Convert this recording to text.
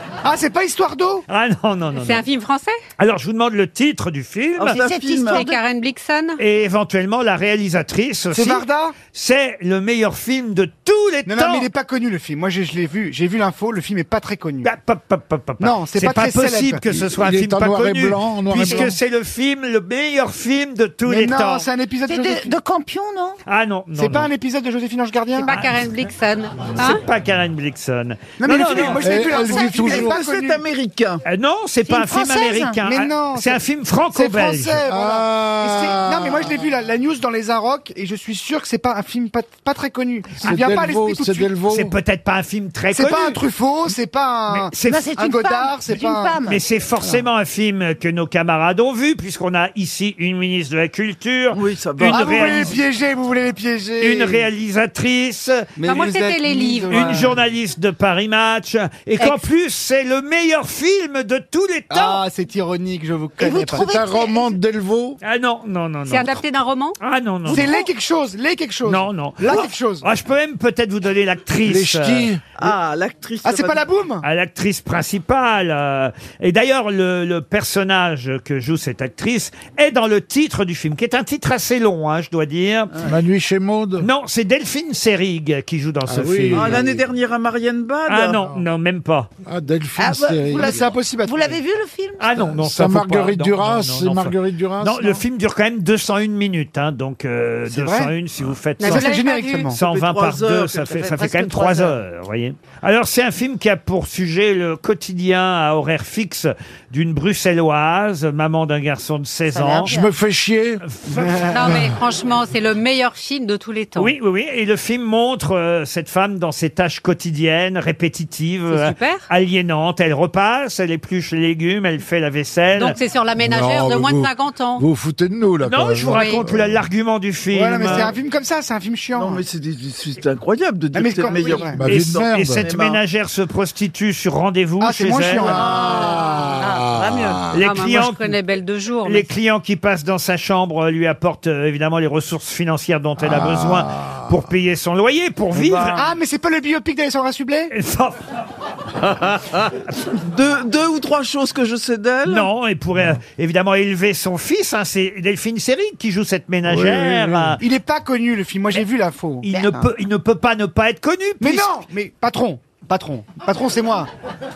Ah, c'est pas Histoire d'eau Ah, Ah non, non, non. C'est non. un film français Alors je vous demande le titre du film. C'est Karen Blixen et éventuellement la réalisatrice aussi. C'est Varda C'est le meilleur film de tous les Non, temps. non, mais il est pas connu le film. Moi, j'ai- je l'ai vu. J'ai vu l'info. Le film est pas très connu. Bah, Non, c'est C'est pas, pas, très possible célèbre. que ce soit un film pas connu, puisque c'est le film, le meilleur film de tous Mais les non, temps. c'est un épisode de Joséphine. Campion, non Ah non, non, C'est non. pas Ah, un épisode de Joséphine Ange Gardien C'est pas Karen Blixen. Hein C'est pas Karen Blixon. Non, mais le film, moi, je l'ai vu, Elle- l'info, elle vit il est toujours. pas C'est américain. Euh, non, c'est une pas un film Française américain. Mais Ah, non, c'est un film C'est franco-belge. français, Ah. voilà. Et c'est- Non, mais moi je l'ai vu la, la news dans les Arocs et je suis sûr que c'est pas un film pas, pas très connu. Il C'est vient pas à Delvaux, l'esprit tout c'est de suite. Delvaux. C'est peut-être pas un film très C'est pas connu. un Truffaut, c'est pas un, c'est- Non, c'est un une Godard, femme, c'est c'est une pas un... Mais c'est forcément un film que nos camarades ont vu, puisqu'on a ici une ministre de la Culture, Ah, une, vous voulez les réalis- piéger, vous voulez les piéger. une réalisatrice, Mais Non, moi, vous c'était êtes les livres. une ouais. journaliste de Paris Match, et qu'en plus, c'est le meilleur film de tous les temps. Ah, c'est ironique, je vous connais pas. un roman de Delvaux Ah non, non, non, non. C'est adapté d'un roman Ah non, non. C'est les quelque chose, les quelque chose. Non, non. Là, quelque chose. Ah, je peux même peut-être vous donner l'actrice. Les ch'tis. Ah, l'actrice. Ah, c'est pas la boum à l'actrice principale. euh, Et d'ailleurs, le, le personnage que joue cette actrice est dans le titre du film, qui est un titre assez long, hein, je dois dire. Ma nuit chez Maude Non, c'est Delphine Seyrig qui joue dans ce film. Ah, L'année dernière à Marianne Bad. Ah non, non, même pas. Ah, Delphine Ah, bah, Seyrig. vous la- C'est impossible à Vous l'avez vu le film Ah non, non, C'est ça faut pas. Marguerite Non, Duras, non, non, c'est non, faut- Marguerite Duras. Non, le film dure quand même 201 minutes, hein, donc euh, C'est vrai 201 si vous faites Mais ça, c'est le générique Ça seulement. fait 120 par trois 2, heures, ça ça fait, fait ça fait presque quand même trois 3 heures. heures, vous voyez. Alors c'est un film qui a pour sujet le quotidien à horaire fixe d'une bruxelloise, maman d'un garçon de 16 Ça a l'air ans. bien. Je me fais chier. Non, mais franchement, c'est le meilleur film de tous les temps. Oui, oui, oui. Et le film montre euh, cette femme dans ses tâches quotidiennes, répétitives, C'est euh, super. aliénantes. Elle repasse, elle épluche les légumes, elle fait la vaisselle. Donc c'est sur la ménagère Non, de mais moins de vous- 50 ans. Vous vous foutez de nous, là. Non, quand même. je vous raconte la- l'argument du film. euh, Voilà, mais c'est un film comme ça, c'est un film chiant. Non, mais c'est incroyable de dire c'est le meilleur. Bah, et, vie de merde. et cette Emma. ménagère se prostitue sur rendez-vous Ah, c'est chez moins elle. chiant, là. Ah, va mieux. Les Ah, bah, moi, clients- je connais Belle de jour. Les mais- clients qui passent dans sa chambre euh, lui apportent euh, évidemment les ressources financières dont elle a Ah. besoin pour payer son loyer, pour vivre. Ah, mais c'est pas le biopic d'Alessandra Sublet Eh, deux, deux ou trois choses que je sais d'elle. Non, et pour euh, évidemment élever son fils, hein, c'est Delphine Seyrig qui joue cette ménagère. hein. Il est pas connu le film, moi j'ai vu l'info. Il ne, peut, il ne peut pas ne pas être connu. Mais puisque- non, mais patron, patron, patron, c'est moi.